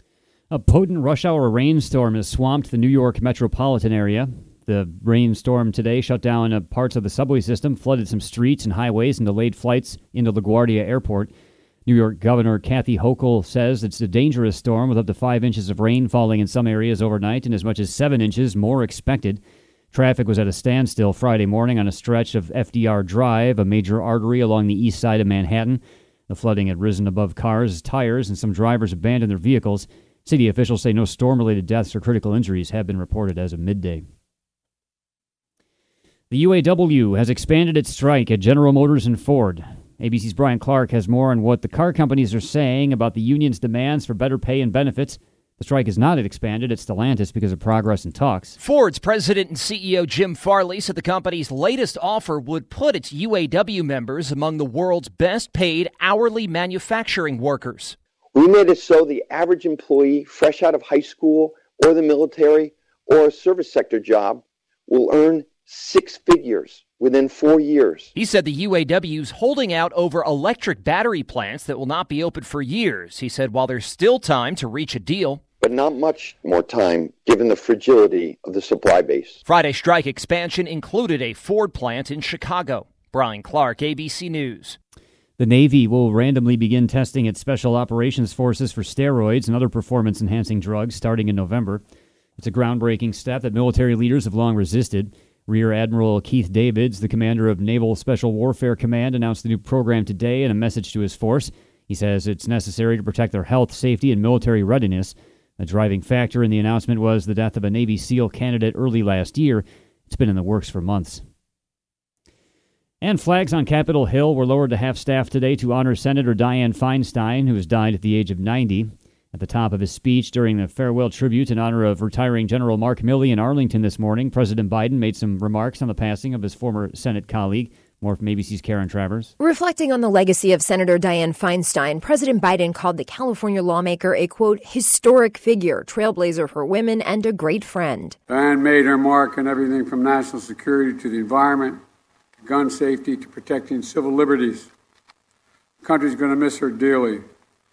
A potent rush hour rainstorm has swamped the New York metropolitan area. The rainstorm today shut down uh, parts of the subway system, flooded some streets and highways, and delayed flights into LaGuardia Airport. New York Governor Kathy Hochul says it's a dangerous storm with up to five inches of rain falling in some areas overnight and as much as seven inches more expected. Traffic was at a standstill Friday morning on a stretch of FDR Drive, a major artery along the east side of Manhattan. The flooding had risen above cars' tires, and some drivers abandoned their vehicles. City officials say no storm related deaths or critical injuries have been reported as of midday. The UAW has expanded its strike at General Motors and Ford. ABC's Brian Clark has more on what the car companies are saying about the union's demands for better pay and benefits. The strike has not expanded at Stellantis because of progress in talks. Ford's president and CEO Jim Farley said the company's latest offer would put its UAW members among the world's best paid hourly manufacturing workers. We made it so the average employee fresh out of high school or the military or a service sector job will earn six figures within four years. He said the UAW's holding out over electric battery plants that will not be open for years. He said while there's still time to reach a deal, but not much more time given the fragility of the supply base. Friday strike expansion included a Ford plant in Chicago. Brian Clark, ABC News. The Navy will randomly begin testing its Special Operations Forces for steroids and other performance enhancing drugs starting in November. It's a groundbreaking step that military leaders have long resisted. Rear Admiral Keith Davids, the commander of Naval Special Warfare Command, announced the new program today in a message to his force. He says it's necessary to protect their health, safety, and military readiness. A driving factor in the announcement was the death of a Navy SEAL candidate early last year. It's been in the works for months. And flags on Capitol Hill were lowered to half staff today to honor Senator Dianne Feinstein, who has died at the age of 90. At the top of his speech during the farewell tribute in honor of retiring General Mark Milley in Arlington this morning, President Biden made some remarks on the passing of his former Senate colleague. More from ABC's Karen Travers. Reflecting on the legacy of Senator Dianne Feinstein, President Biden called the California lawmaker a quote, historic figure, trailblazer for women, and a great friend. Dianne made her mark on everything from national security to the environment, to gun safety, to protecting civil liberties. The country's going to miss her dearly